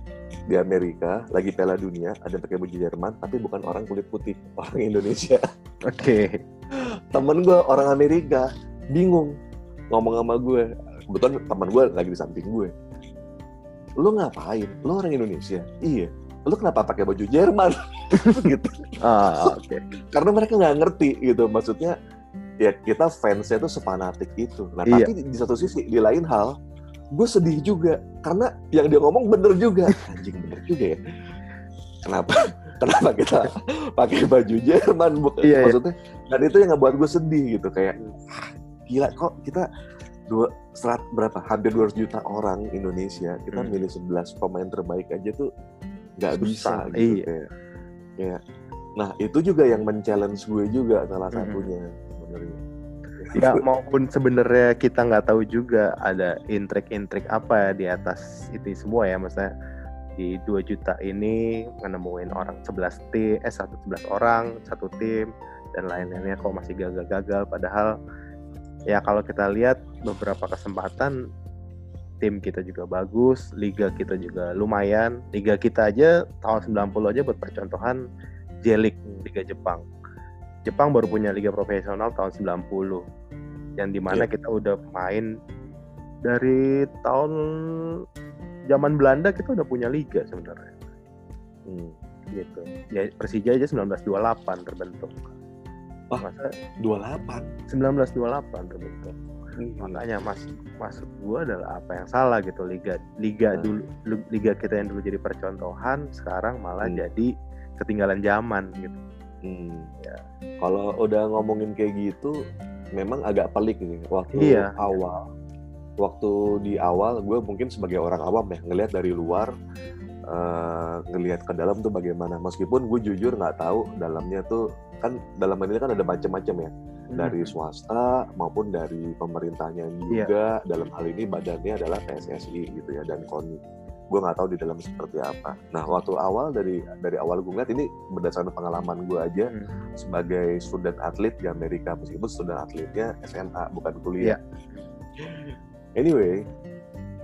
di Amerika lagi Piala Dunia ada yang pakai baju Jerman tapi bukan orang kulit putih, orang Indonesia. Oke. Temen gue orang Amerika bingung ngomong sama gue. Kebetulan teman gue lagi di samping gue. Lo ngapain? Lo orang Indonesia? Iya. Lo kenapa pakai baju Jerman? gitu. Ah, oke. karena mereka nggak ngerti gitu maksudnya ya kita fansnya tuh sepanatik itu nah Iya. tapi di, satu sisi di lain hal gue sedih juga karena yang dia ngomong bener juga anjing bener juga ya kenapa kenapa kita pakai baju Jerman bukan Iya, iya. maksudnya dan itu yang ngebuat gue sedih gitu kayak "Ah, gila kok kita dua serat berapa hampir 200 juta orang Indonesia kita Hmm. milih 11 pemain terbaik aja tuh nggak bisa gitu iya. kayak kayak nah itu juga yang men-challenge gue juga salah satunya sebenarnya. Ya maupun sebenarnya kita nggak tahu juga ada intrik-intrik apa ya di atas itu semua ya maksudnya di 2 juta ini menemuin orang 11 tim eh satu 11 orang satu tim dan lain-lainnya kok masih gagal-gagal. Padahal ya kalau kita lihat beberapa kesempatan tim kita juga bagus liga kita juga lumayan liga kita aja tahun 90 aja buat percontohan J-League Liga Jepang Jepang baru punya liga profesional tahun 90 yang di mana Iya. kita udah main dari tahun zaman Belanda kita udah punya liga sebenarnya Hmm. gitu ya Persija aja 1928 terbentuk Wah. masa 28 1928 terbentuk makanya mas maksud gue adalah apa yang salah gitu liga liga Hmm. dulu lu- liga kita yang dulu jadi percontohan sekarang malah Hmm. jadi ketinggalan zaman gitu Hmm. Ya. Kalau udah ngomongin kayak gitu, memang agak pelik nih. Waktu Iya. awal, waktu di awal, gue mungkin sebagai orang awam ya ngelihat dari luar, eh, ngelihat ke dalam tuh bagaimana. Meskipun gue jujur nggak tahu dalamnya tuh kan dalam ini kan ada macam-macam ya, dari Hmm. swasta maupun dari pemerintahnya Iya. juga. Dalam hal ini badannya adalah PSSI gitu ya dan KONI. Gue nggak tahu di dalam seperti apa. Nah waktu awal dari dari awal gue ngeliat ini berdasarkan pengalaman gue aja Hmm. sebagai student atlet di Amerika meskipun student atletnya SMA bukan kuliah. Anyway,